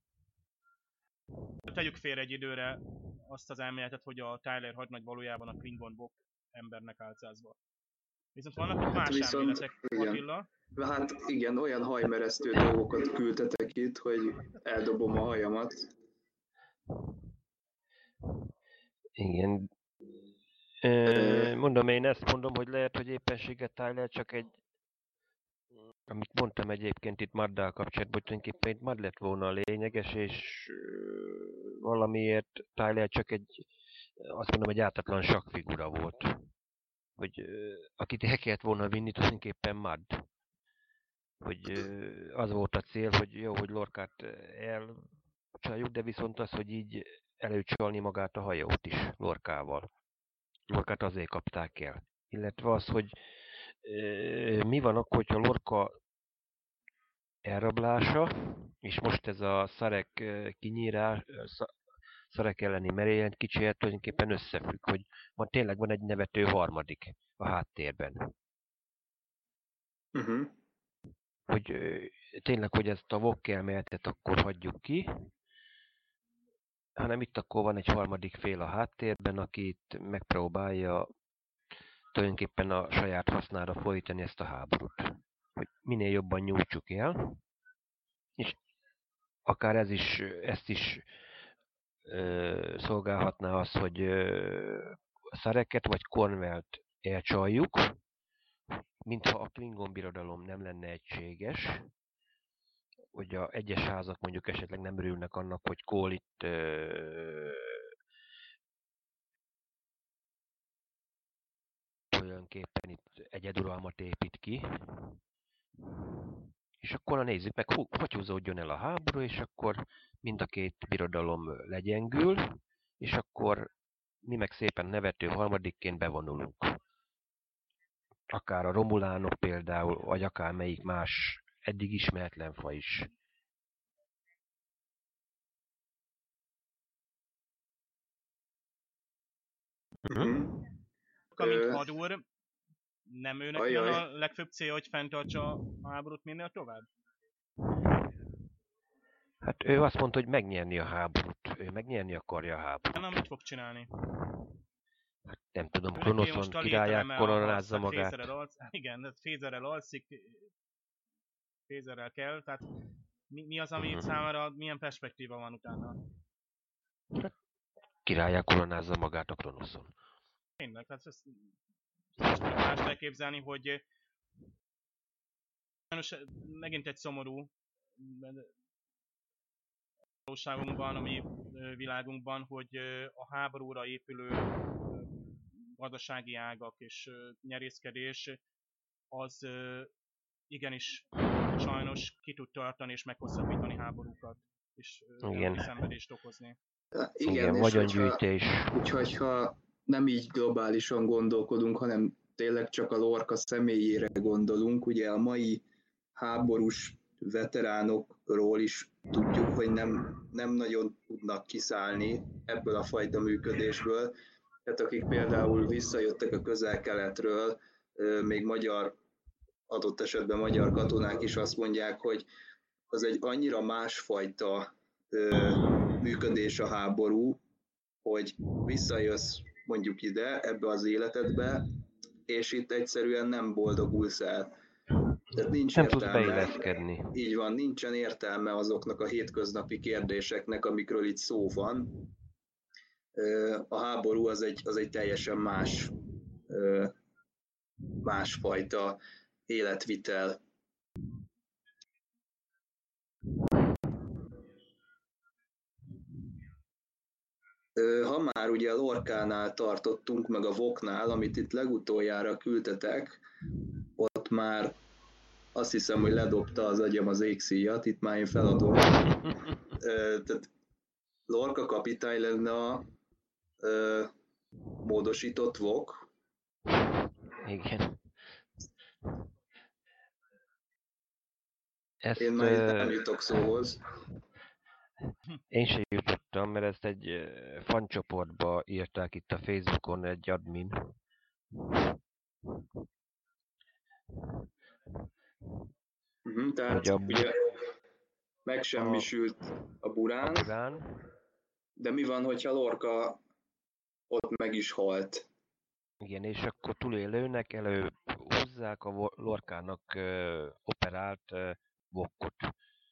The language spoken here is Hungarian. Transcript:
Tegyük félre egy időre azt az elméletet, hogy a Tyler hadnagy valójában a Klingon Bok embernek álcázva. Viszont vannak itt más hát elméletek, Attila. Hát igen, olyan hajmeresztő dolgokat küldtetek itt, hogy eldobom a hajamat. Igen. E, mondom, én ezt mondom, hogy lehet, hogy éppenséget Tyler csak egy amit mondtam egyébként itt Maddal kapcsolatban, hogy tulajdonképpen itt Mad lett volna a lényeges, és valamiért Tyler csak egy, azt mondom, egy ártatlan sakfigura volt hogy akit el kellett volna vinni, tulajdonképpen Mad. Hogy az volt a cél, hogy jó, hogy Lorkát elcsaljuk, de viszont az, hogy így előcsalni magát a hajót is Lorkával. Lorkát azért kapták el. Illetve az, hogy mi van akkor, hogyha Lorka elrablása, és most ez a szarek kinyírás, szarek elleni merélyen kicsit tulajdonképpen összefügg, hogy van, tényleg van egy nevető harmadik a háttérben. Uh-huh. Hogy tényleg, hogy ezt a VOK elméletet akkor hagyjuk ki, hanem itt akkor van egy harmadik fél a háttérben, aki itt megpróbálja tulajdonképpen a saját hasznára folytani ezt a háborút. Hogy minél jobban nyújtsuk el, és akár ez is, ezt is szolgálhatná az, hogy Szareket vagy Cornwell-t elcsaljuk, mintha a Klingon birodalom nem lenne egységes, hogy a egyes házak mondjuk esetleg nem örülnek annak, hogy Cole itt tulajdonképpen itt egyeduralmat épít ki, és akkor nézzük meg, hogy húzódjon el a háború, és akkor mind a két birodalom legyengül, és akkor mi meg szépen nevető harmadikként bevonulunk. Akár a romulánok például, vagy akár melyik más eddig ismeretlen fa is. Mm-hmm. Kamint hadúr, nem őnek a legfőbb célja, hogy fenntartsa a háborút minél tovább? Hát ő azt mondta, hogy megnyerni a háborút. Ő megnyerni akarja a háborút. Nem, mit fog csinálni? Hát nem tudom, Kronoszon királyák koronázza magát. alsz, igen, Fézerrel alszik, Fézerrel kell, tehát mi, mi az, ami uh-huh. számára, milyen perspektíva van utána? Hát, királyák koronázza magát a Kronoszon. Tényleg, hát ezt, más elképzelni, hogy megint egy szomorú valóságunkban, a mi világunkban, hogy a háborúra épülő gazdasági ágak és nyerészkedés az igenis sajnos ki tud tartani és meghosszabbítani háborúkat, és Igen. szenvedést okozni. Igen, Igen, és vagyongyűjtés. Úgyhogy ha nem így globálisan gondolkodunk, hanem tényleg csak a Lorca személyére gondolunk, ugye a mai háborús veteránokról is tudjuk, hogy nem, nem nagyon tudnak kiszállni ebből a fajta működésből. Tehát akik például visszajöttek a közel-keletről, még magyar, adott esetben magyar katonák is azt mondják, hogy az egy annyira másfajta működés a háború, hogy visszajössz mondjuk ide, ebbe az életedbe, és itt egyszerűen nem boldogulsz el. Tehát nincs Nem tudsz értelme. beilleszkedni. Így van, nincsen értelme azoknak a hétköznapi kérdéseknek, amikről itt szó van. A háború az egy, az egy teljesen más, másfajta életvitel. Ha már ugye a Lorkánál tartottunk, meg a Voknál, amit itt legutoljára küldtetek, ott már azt hiszem, hogy ledobta az agyam az égszíjat, itt már én feladom. Tehát Lorca kapitány lenne a ö, módosított Vok. Igen. Ezt Én már ö, nem jutok szóhoz. Én sem jutottam, mert ezt egy fancsoportba írták itt a Facebookon egy admin. Uh-huh, tehát Hogy a- ugye megsemmisült a A burán, Burán. de mi van, hogyha Lorca ott meg is halt? Igen, és akkor túlélőnek elő hozzák a Lorkának ö, operált ö, vokkot.